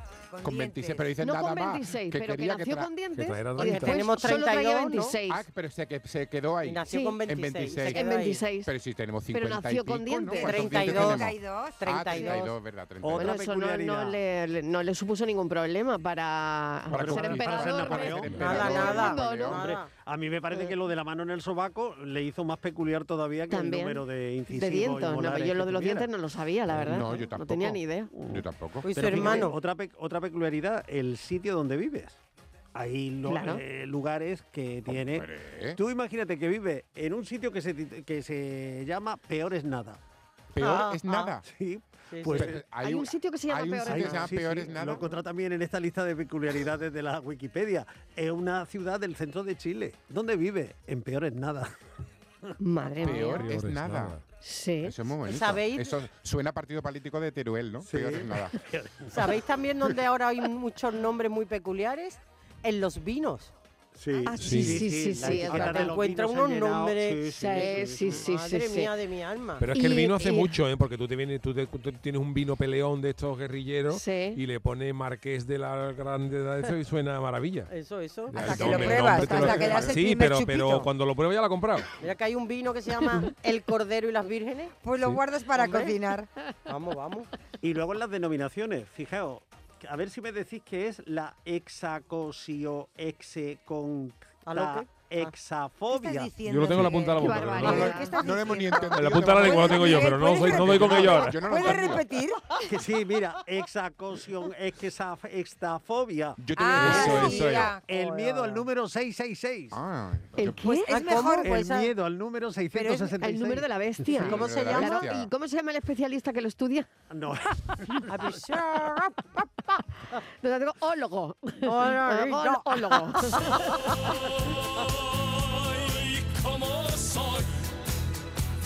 Con, 26, pero dicen No nada con más. 26, pero que quería nació tra- con dientes trajera y 30. después Tenemos solo traía 32, ¿no? 26. Ah, pero se, que, se quedó ahí. nació Sí. con 26. En 26, se 26. quedó ahí. En 26. Pero si tenemos Pero 50 nació y pico, con dientes. ¿no? ¿Cuántos dientes 32, tenemos? Ah, 32, verdad, 32. Bueno, eso no, no le, le- no le supuso ningún problema para, Para ser conquistar a emperador. Napoleón. de- Nada, del nada. mundo, ¿no? Hombre, a mí me Eh. parece que lo de la mano en el sobaco le hizo más peculiar todavía que También. el número de incisivos De y dientes. no, molares yo lo que de los tuviera. dientes no lo sabía, la verdad. No, yo No tampoco. tenía ni idea. Yo tampoco. Uy, su Pero fíjate, hermano. otra, pe- otra peculiaridad, el sitio donde vives. Hay lo- Claro. eh, lugares que tiene. Tú imagínate que vives en un sitio que se, tit- que se llama Peor es Nada. Peor Ah, es ah. nada. Sí. Sí, Pues, sí. eh, Hay un sitio que se llama hay un Peor es sitio que se Nada. llama Sí, Peor sí, es Nada. lo Lo encontré también en esta lista de peculiaridades de la Wikipedia. Es una ciudad del centro de Chile. ¿Dónde vive? En Peor es Nada. Madre mía. Peor es nada. Sí. Eso es muy bonito. ¿Sabéis? Eso suena a partido político de Teruel, ¿no? Peor es nada. ¿Sabéis también dónde ahora hay muchos nombres muy peculiares? En los vinos. Sí, Ah, sí, sí, sí, sí, la sí, etiqueta es verdad. te encuentra Los vinos unos han llenado, nombres. sí, sí, sí, sí, sí, Madre sí. mía de mi alma. Pero es que el Y- vino hace y- mucho, ¿eh? porque tú, te vienes, tú, te- tú tienes un vino peleón de estos guerrilleros Sí. y le pones Marqués de la Grande de eso y suena a maravilla. Eso, eso. El nombre- el nombre te lo- Sí, pero, pero cuando lo pruebas ya lo has comprado. Mira que hay un vino que se llama El Cordero y las Vírgenes. Pues lo Sí. guardas para Hombre. cocinar. Vamos, vamos. Y luego en las denominaciones, fijaos, que- a ver si me decís que es la hexacosio exe con ¿A lo que? hexafobia. Yo lo tengo en la punta de la boca. pero no, lo- No lo hemos ni entendido. En la punta de la lengua lo tengo yo, pero no, soy, no doy con ello ahora. repetir? Que sí, mira, hexacosión, hexaf- hexafobia. Yo te voy a decir- Ah, Eso, eso mira. El miedo al número 666. ¿El qué? Pues, Ah, ¿cómo? El miedo al número Pero es 666. el número de la bestia. Sí, ¿Cómo se Claro, llama? ¿Y cómo se llama el especialista que lo estudia? No. Lo tengo ólogo. Hola, Ólogo. Soy como soy.